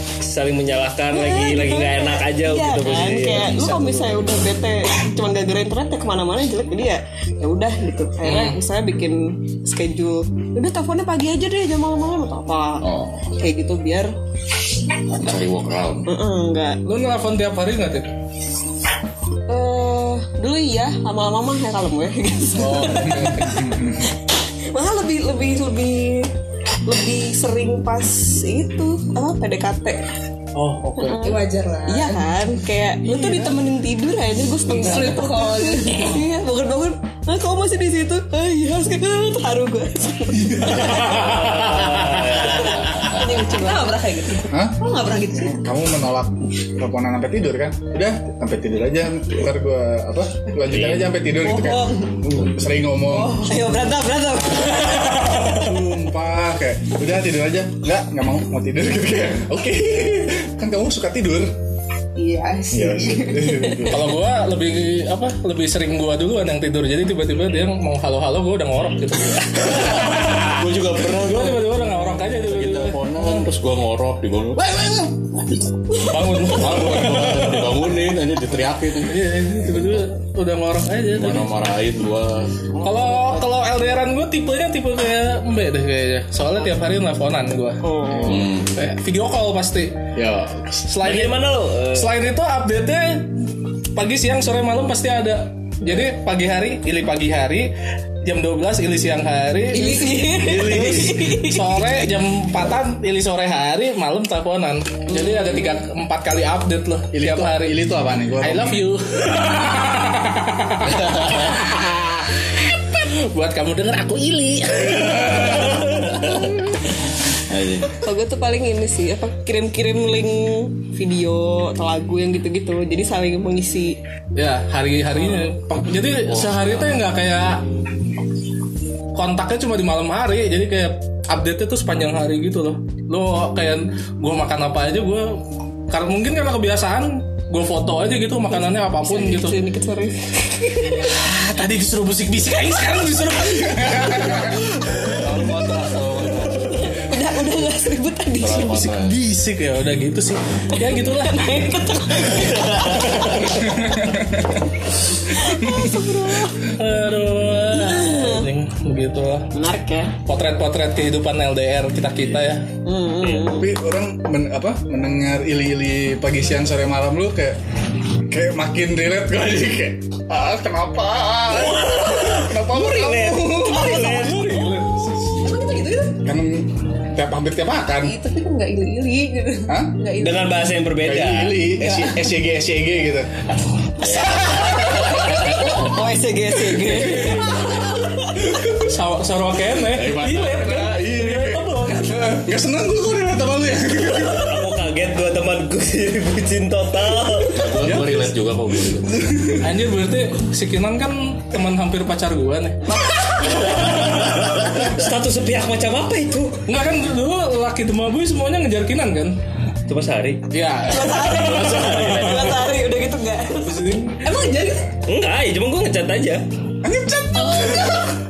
Saling menyalahkan Ya, lagi lagi gitu. nggak enak aja Iya gitu kan posisinya. kayak lu kalau misalnya udah bete cuman gara-gara internet ya kemana-mana jelek jadi ya ya udah gitu akhirnya Hmm. misalnya bikin schedule "Ya udah teleponnya pagi aja deh jam malam-malam atau apa Oh, iya. kayak gitu biar cari workaround. "Mm-mm, nggak Lu nelfon tiap hari nggak Tit? eh dulu iya lama-lama mah ya kalau gue gitu. Oh, malah lebih lebih lebih lebih sering pas itu apa PDKT oh oke. Ya, wajar lah iya kan kayak lu tuh ditemenin tidur aja gue setengah sleep call iya bangun bangun ah kamu masih di situ ah iya harus kayak "Ah, terharu gue ini lucu banget nggak pernah kayak gitu Hah? Eh, lo nggak pernah gitu sih Kamu menolak teleponan sampai tidur kan? Udah, sampai tidur aja. Ntar gue apa? Lanjutin aja sampai tidur gitu kan. Sering ngomong, ayo berantem berantem sumpah kayak udah tidur aja. Enggak, nggak mau mau tidur gitu kayak. Oke. Kan kamu suka tidur. iya sih Iya. sih. Kalau gua lebih apa? Lebih sering gua duluan yang tidur. Jadi tiba-tiba dia mau halo-halo gua udah ngorok gitu. gue juga pernah gua tiba-tiba udah ngorok aja gitu. tiba-tiba. teleponan kan. terus gue ngorok dibangun "Wah, Bangun. bangun, bangun." dibangunin aja diteriakin Iya, tiba-tiba udah ngorok aja. mana marahin gue Kalau kalau LDRan gue tipenya tipe kayak Mbe deh kayaknya. Soalnya tiap hari nelfonan gue. Oh. hmm. Kayak video call pasti. Iya. Ya, Selain Dari mana lo? Eh, selain itu update-nya pagi siang sore malam pasti ada. Jadi pagi hari ili pagi hari jam 12 ili siang hari ili sore jam 4-an ili sore hari malam teleponan. Jadi ada tiga empat kali update loh Ili tiap itu, hari. Ili itu apa nih? Gua I love you. Buat kamu denger aku ili. aja. kalau gue tuh paling ini sih apa kirim-kirim link video atau lagu yang gitu-gitu jadi saling mengisi Ya hari-harinya. Jadi sehari tuh nggak kayak kontaknya cuma di malam hari. Jadi kayak update-nya tuh sepanjang hari gitu loh. Lo kayak gue makan apa aja gue karena mungkin karena kebiasaan gue foto aja gitu makanannya apapun gitu. dikit-dikit sorry Ah, tadi disuruh bisik-bisik aja sekarang disuruh udah udah nggak seribut tadi bisik ya udah gitu sih. Ya gitulah. Nah, Aduh, anjing. begitu lah. menarik ya Potret-potret kehidupan LDR kita kita ya. tapi orang men- apa mendengar ili-ili pagi siang sore malam lu kayak kayak makin relate gue jadi kayak ah kenapa kenapa lu relate emang kita gitu gitu kan tiap hampir tiap makan Iya, tapi kok nggak ili ili gitu Iya. Hah? Iya. nggak ili dengan bahasa yang kayak berbeda. ili SYG SYG gitu oh SCG SCG Saw eh. sarwa kene. nggak seneng gue kok relate sama lu ya Aku kaget dua temanku jadi bucin total. gue relate juga kok gue Anjir berarti si Kinan kan teman hampir pacar gua nih. Status sepihak macam apa itu? Enggak kan dulu laki Demabui semuanya ngejar Kinan kan? Cuma sehari. Ya. Iya. dua hari udah gitu nggak emang jadi Enggak, ya cuma gue ngecat aja.